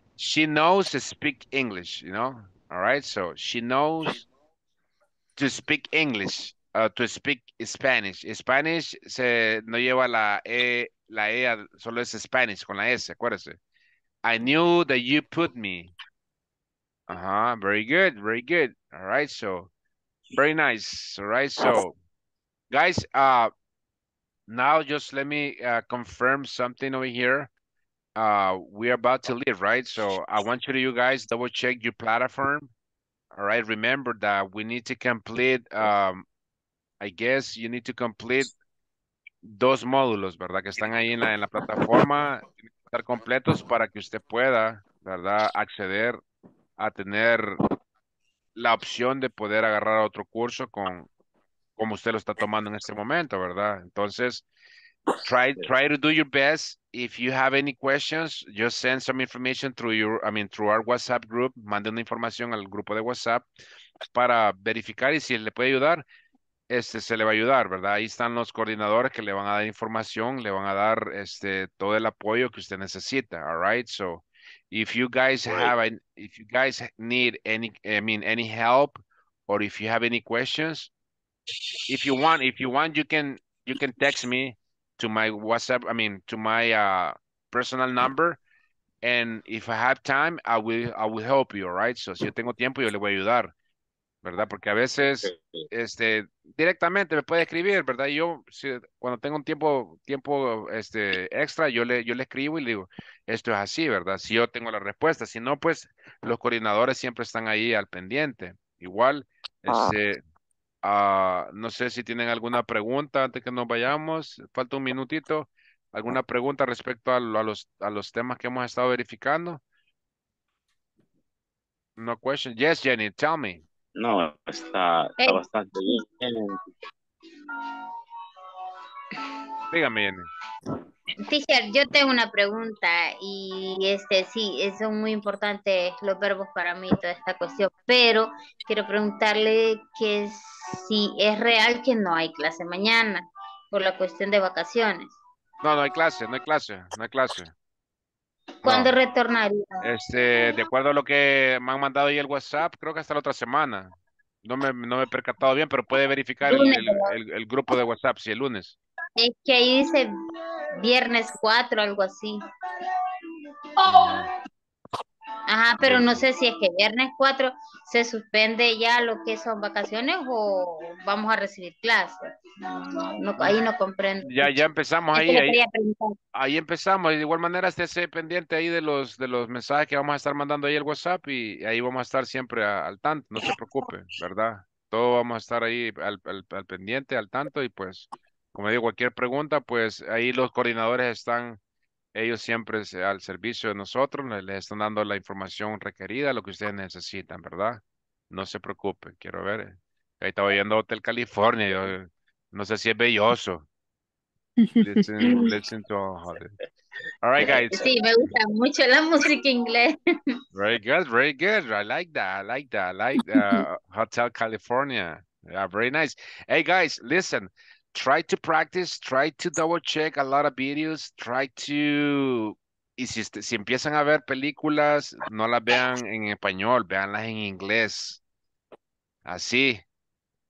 She knows to speak English, you know? All right, so she knows to speak English, uh, to speak Spanish. Spanish se no lleva la E, la E, solo es Spanish con la S, acuérdese. I knew that you put me. Uh-huh, very good, very good. All right, so very nice. All right, so guys, uh, now just let me uh, confirm something over here. Uh, we're about to leave, right? So I want you to, you guys, double check your platform. All right, remember that we need to complete, um, I guess you need to complete dos módulos, ¿verdad? Que están ahí en la, en la plataforma, estar completos para que usted pueda, ¿verdad? Acceder a tener la opción de poder agarrar otro curso con, como usted lo está tomando en este momento, ¿verdad? Entonces, try try to do your best. If you have any questions, just send some information through your, I mean, through our WhatsApp group. Mande una información al grupo de WhatsApp para verificar y si le puede ayudar, este se le va a ayudar, ¿verdad? Ahí están los coordinadores que le van a dar información, le van a dar este todo el apoyo que usted necesita, all right? So, if you guys have an, if you guys need any, I mean, any help or if you have any questions, if you want, if you want, you can you can text me to my WhatsApp, I mean, to my uh, personal number. And if I have time, I will I will help you, all right? So, si yo tengo tiempo, yo le voy a ayudar, ¿verdad? Porque a veces, este, directamente me puede escribir, ¿verdad? Y yo, si, cuando tengo un tiempo, tiempo, este, extra, yo le, yo le escribo y le digo, esto es así, ¿verdad? Si yo tengo la respuesta, si no, pues, los coordinadores siempre están ahí al pendiente. Igual, este, Ah, no sé si tienen alguna pregunta antes que nos vayamos. Falta un minutito. ¿Alguna pregunta respecto a, lo- a los, a los temas que hemos estado verificando? No question. Yes, Jenny, tell me. No, está, está Eh. bastante bien. Dígame, Jenny. Teacher, yo tengo una pregunta y este sí, son muy importantes los verbos para mí, toda esta cuestión, pero quiero preguntarle que si es real que no hay clase mañana por la cuestión de vacaciones. No, no hay clase, no hay clase, no hay clase. ¿Cuándo No. retornaría? Este, de acuerdo a lo que me han mandado ahí el WhatsApp, creo que hasta la otra semana. No me, no me he percatado bien, pero puede verificar el- el grupo de WhatsApp, si el lunes. Es que ahí dice viernes 4, algo así. Ajá, pero no sé si es que viernes 4 se suspende ya lo que son vacaciones o vamos a recibir clases. No, ahí no comprendo. Ya, ya empezamos ahí, ahí, empezamos. Y de igual manera, esté pendiente ahí de los, de los mensajes que vamos a estar mandando ahí el WhatsApp y ahí vamos a estar siempre a- al tanto, no se preocupe, ¿verdad? Todo vamos a estar ahí al, al, al pendiente, al tanto y pues, como digo, cualquier pregunta, pues ahí los coordinadores están, ellos siempre al servicio de nosotros, le- les, están dando la información requerida, lo que ustedes necesitan, ¿verdad? No se preocupe, quiero ver. eh. Ahí estaba oyendo Hotel California, yo no sé si es belloso. Listen, listen to. All right, guys. Sí, me gusta mucho la música inglés. Very good, very good. I like that. I like that. I like uh, Hotel California. Yeah, very nice. Hey guys, listen. Try to practice. Try to double check a lot of videos. Try to. Y si, si empiezan a ver películas, no las vean en español, veanlas en inglés. Así.